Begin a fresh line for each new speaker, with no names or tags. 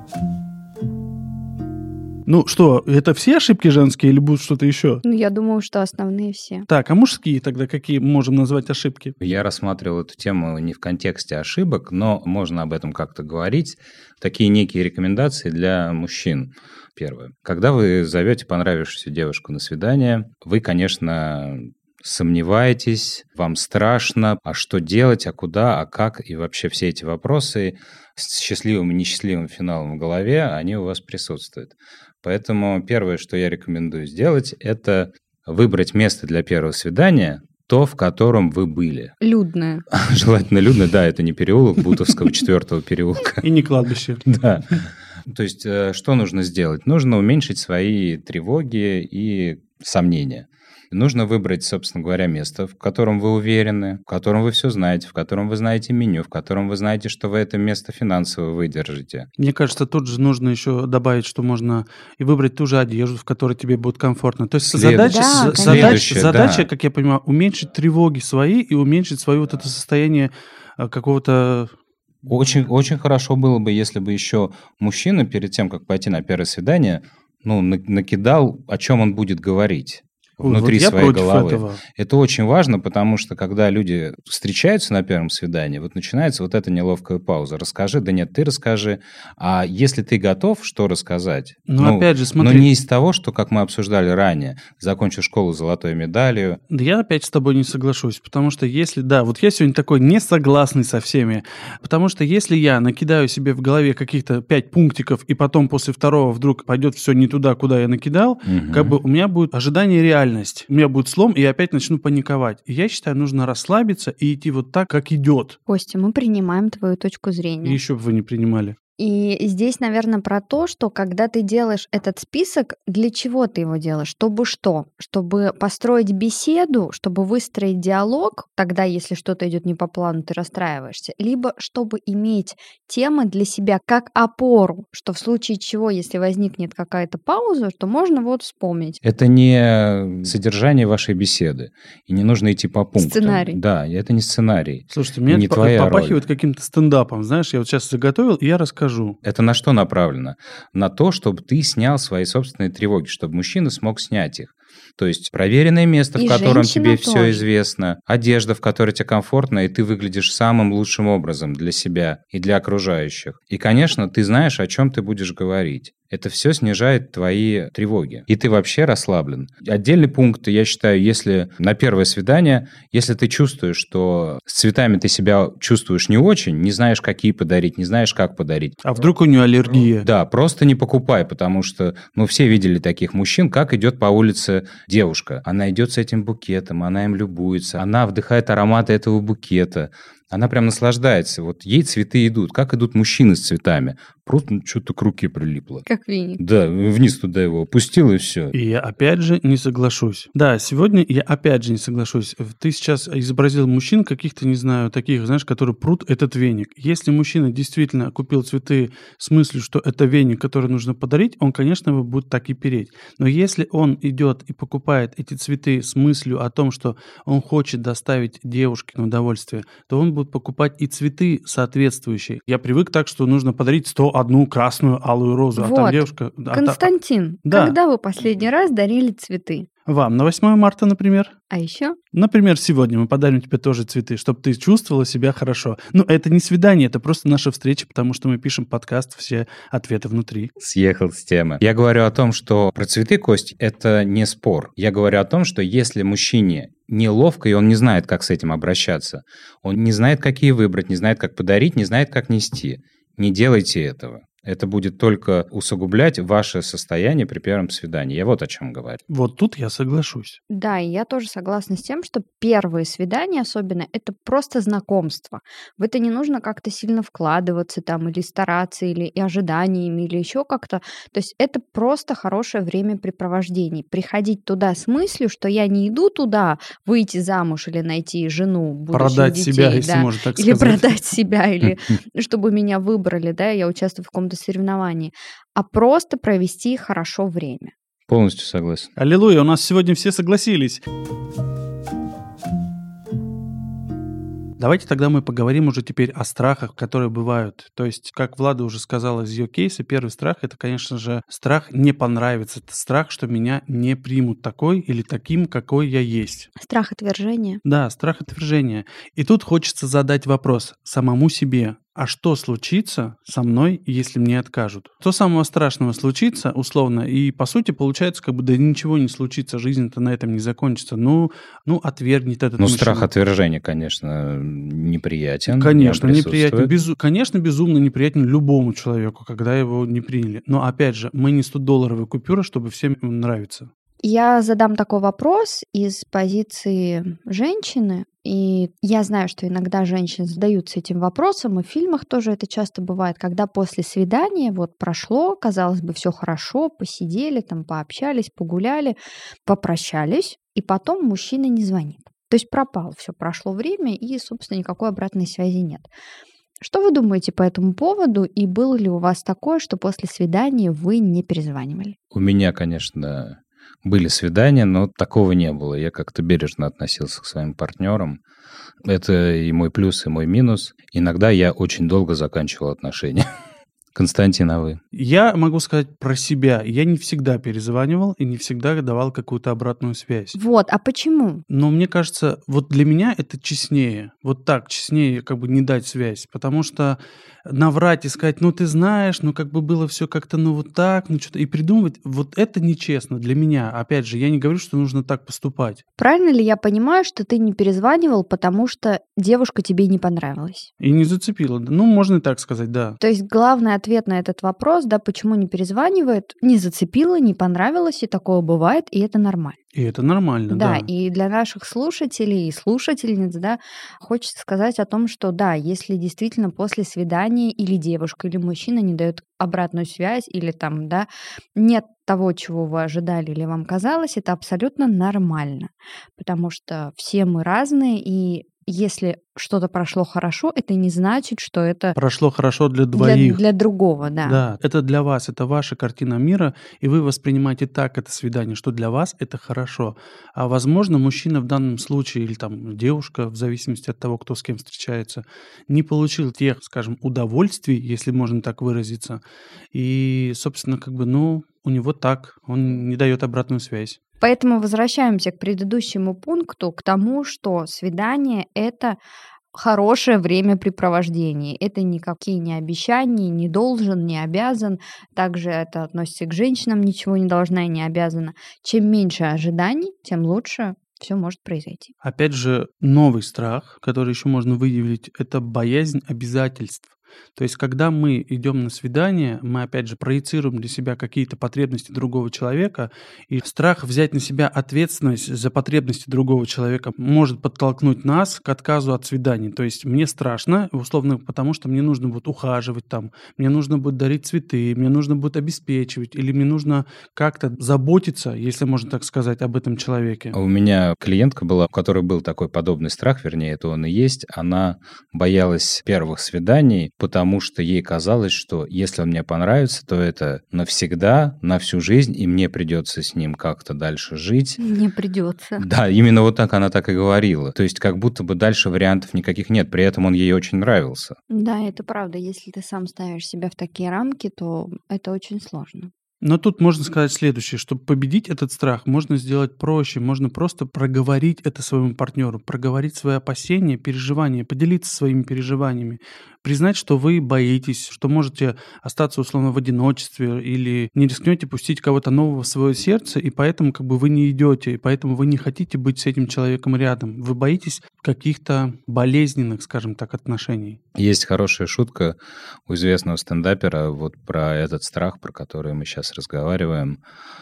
Ну что, это все ошибки женские или будут что-то еще?
Ну, я думаю, что основные все.
Так, а мужские тогда какие можем назвать ошибки?
Я рассматривал эту тему не в контексте ошибок, но можно об этом как-то говорить. Такие некие рекомендации для мужчин. Первое. Когда вы зовете понравившуюся девушку на свидание, вы, конечно, сомневаетесь, вам страшно, а что делать, а куда, а как, и вообще все эти вопросы с счастливым и несчастливым финалом в голове, они у вас присутствуют. Поэтому первое, что я рекомендую сделать, это выбрать место для первого свидания, то, в котором вы были.
Людная.
Желательно людно, да, это не переулок Бутовского четвертого переулка.
И не кладбище.
Да. То есть, э, что нужно сделать? Нужно уменьшить свои тревоги и сомнения. Нужно выбрать, собственно говоря, место, в котором вы уверены, в котором вы все знаете, в котором вы знаете меню, в котором вы знаете, что вы это место финансово выдержите.
Мне кажется, тут же нужно еще добавить, что можно и выбрать ту же одежду, в которой тебе будет комфортно. То есть
След-
задача,
Да, конечно.
задача, задача,
да.
как я понимаю, уменьшить тревоги свои и уменьшить свое вот это состояние э, какого-то...
Очень, очень хорошо было бы, если бы еще мужчина перед тем, как пойти на первое свидание, ну, на- накидал, о чем он будет говорить. Внутри
вот
своей головы.
Этого.
Это очень важно, потому что когда люди встречаются на первом свидании, вот начинается вот эта неловкая пауза. Расскажи, да нет, ты расскажи. А если ты готов, что рассказать?
Но ну, опять же, смотри.
Но не из того, что, как мы обсуждали ранее, закончу школу золотой медалью.
Да я опять с тобой не соглашусь, потому что если, да, вот я сегодня такой не согласный со всеми, потому что если я накидаю себе в голове каких-то пять пунктиков, и потом после второго вдруг пойдет все не туда, куда я накидал, угу. как бы у меня будет ожидание реальность. У меня будет слом, и я опять начну паниковать. И я считаю, нужно расслабиться и идти вот так, как идет.
Костя, мы принимаем твою точку зрения.
еще бы вы не принимали.
И здесь, наверное, про то, что когда ты делаешь этот список, для чего ты его делаешь? Чтобы что? Чтобы построить беседу, чтобы выстроить диалог, тогда, если что-то идет не по плану, ты расстраиваешься, либо чтобы иметь темы для себя как опору, что в случае чего, если возникнет какая-то пауза, то можно вот вспомнить.
Это не содержание вашей беседы, и не нужно идти по пунктам.
Сценарий.
Да, это не сценарий.
Слушайте, мне не твоя попахивает каким-то стендапом, знаешь, я вот сейчас заготовил, и я рассказываю скажу.
Это на что направлено? На то, чтобы ты снял свои собственные тревоги, чтобы мужчина смог снять их. То есть проверенное место, и в котором тебе тоже. все известно, одежда, в которой тебе комфортно, и ты выглядишь самым лучшим образом для себя и для окружающих. И, конечно, ты знаешь, о чем ты будешь говорить. Это все снижает твои тревоги. И ты вообще расслаблен. Отдельный пункт, я считаю, если на первое свидание, если ты чувствуешь, что с цветами ты себя чувствуешь не очень, не знаешь, какие подарить, не знаешь, как подарить.
А вдруг у нее аллергия?
Да, просто не покупай, потому что, ну, все видели таких мужчин, как идет по улице девушка. Она идет с этим букетом, она им любуется, она вдыхает ароматы этого букета она прям наслаждается. Вот ей цветы идут. Как идут мужчины с цветами? Просто ну, что-то к руке прилипло.
Как веник.
Да, вниз туда его опустил и все.
И я опять же не соглашусь. Да, сегодня я опять же не соглашусь. Ты сейчас изобразил мужчин каких-то, не знаю, таких, знаешь, которые прут этот веник. Если мужчина действительно купил цветы с мыслью, что это веник, который нужно подарить, он, конечно, его будет так и переть. Но если он идет и покупает эти цветы с мыслью о том, что он хочет доставить девушке на удовольствие, то он будет покупать и цветы соответствующие. Я привык так, что нужно подарить 101 красную алую розу,
вот.
а там девушка...
Константин, а, да. когда вы последний раз дарили цветы?
Вам на 8 марта, например.
А еще?
Например, сегодня мы подарим тебе тоже цветы, чтобы ты чувствовала себя хорошо. Ну, это не свидание, это просто наша встреча, потому что мы пишем подкаст «Все ответы внутри».
Съехал с темы. Я говорю о том, что про цветы, Кость, это не спор. Я говорю о том, что если мужчине неловко, и он не знает, как с этим обращаться, он не знает, какие выбрать, не знает, как подарить, не знает, как нести, не делайте этого. Это будет только усугублять ваше состояние при первом свидании. Я вот о чем говорю.
Вот тут я соглашусь.
Да, и я тоже согласна с тем, что первые свидания особенно это просто знакомство. В это не нужно как-то сильно вкладываться там или стараться, или и ожиданиями, или еще как-то. То есть это просто хорошее времяпрепровождение. Приходить туда с мыслью, что я не иду туда выйти замуж или найти жену,
продать
детей,
себя,
да,
если можно так
или
сказать.
продать себя, или чтобы меня выбрали, да, я участвую в каком-то каком-то соревновании, а просто провести хорошо время.
Полностью согласен.
Аллилуйя, у нас сегодня все согласились. Давайте тогда мы поговорим уже теперь о страхах, которые бывают. То есть, как Влада уже сказала из ее кейса, первый страх – это, конечно же, страх не понравится. Это страх, что меня не примут такой или таким, какой я есть.
Страх отвержения.
Да, страх отвержения. И тут хочется задать вопрос самому себе а что случится со мной, если мне откажут? Что самого страшного случится, условно, и по сути получается, как бы да ничего не случится, жизнь-то на этом не закончится. Ну, ну отвергнет этот
Ну,
мужчина.
страх отвержения, конечно, неприятен.
Конечно, неприятен. Безу... Конечно, безумно неприятен любому человеку, когда его не приняли. Но опять же, мы не 100-долларовые купюры, чтобы всем нравиться.
Я задам такой вопрос из позиции женщины, и я знаю, что иногда женщины задаются этим вопросом, и в фильмах тоже это часто бывает, когда после свидания вот прошло, казалось бы, все хорошо, посидели, там пообщались, погуляли, попрощались, и потом мужчина не звонит. То есть пропал, все прошло время, и, собственно, никакой обратной связи нет. Что вы думаете по этому поводу, и было ли у вас такое, что после свидания вы не перезванивали?
У меня, конечно, были свидания, но такого не было. Я как-то бережно относился к своим партнерам. Это и мой плюс, и мой минус. Иногда я очень долго заканчивал отношения. Константин, а вы?
Я могу сказать про себя. Я не всегда перезванивал и не всегда давал какую-то обратную связь.
Вот, а почему?
Но мне кажется, вот для меня это честнее. Вот так, честнее как бы не дать связь. Потому что наврать и сказать, ну ты знаешь, ну как бы было все как-то, ну вот так, ну что-то. И придумывать, вот это нечестно для меня. Опять же, я не говорю, что нужно так поступать.
Правильно ли я понимаю, что ты не перезванивал, потому что девушка тебе не понравилась?
И не зацепила. Ну, можно и так сказать, да.
То есть главный ответ на этот вопрос, да, почему не перезванивает, не зацепила, не понравилось, и такое бывает, и это нормально.
И это нормально, да.
Да, и для наших слушателей и слушательниц, да, хочется сказать о том, что да, если действительно после свидания или девушка, или мужчина не дает обратную связь, или там, да, нет того, чего вы ожидали или вам казалось, это абсолютно нормально, потому что все мы разные, и если что-то прошло хорошо, это не значит, что это
Прошло хорошо для
для,
двоих.
для другого, да.
Да, это для вас, это ваша картина мира, и вы воспринимаете так это свидание, что для вас это хорошо. А возможно, мужчина в данном случае или там девушка, в зависимости от того, кто с кем встречается, не получил тех, скажем, удовольствий, если можно так выразиться. И, собственно, как бы, ну, у него так, он не дает обратную связь.
Поэтому возвращаемся к предыдущему пункту, к тому, что свидание – это хорошее времяпрепровождение. Это никакие не обещания, не должен, не обязан. Также это относится к женщинам, ничего не должна и не обязана. Чем меньше ожиданий, тем лучше все может произойти.
Опять же, новый страх, который еще можно выявить, это боязнь обязательств. То есть, когда мы идем на свидание, мы опять же проецируем для себя какие-то потребности другого человека, и страх взять на себя ответственность за потребности другого человека может подтолкнуть нас к отказу от свиданий. То есть, мне страшно, условно, потому что мне нужно будет ухаживать там, мне нужно будет дарить цветы, мне нужно будет обеспечивать, или мне нужно как-то заботиться, если можно так сказать, об этом человеке.
А У меня клиентка была, у которой был такой подобный страх, вернее, это он и есть. Она боялась первых свиданий, потому что ей казалось, что если он мне понравится, то это навсегда, на всю жизнь, и мне придется с ним как-то дальше жить.
Не придется.
Да, именно вот так она так и говорила. То есть как будто бы дальше вариантов никаких нет, при этом он ей очень нравился.
Да, это правда. Если ты сам ставишь себя в такие рамки, то это очень сложно.
Но тут можно сказать следующее. Чтобы победить этот страх, можно сделать проще. Можно просто проговорить это своему партнеру, проговорить свои опасения, переживания, поделиться своими переживаниями, признать, что вы боитесь, что можете остаться условно в одиночестве или не рискнете пустить кого-то нового в свое сердце, и поэтому как бы вы не идете, и поэтому вы не хотите быть с этим человеком рядом. Вы боитесь каких-то болезненных, скажем так, отношений.
Есть хорошая шутка у известного стендапера вот про этот страх, про который мы сейчас разговариваем.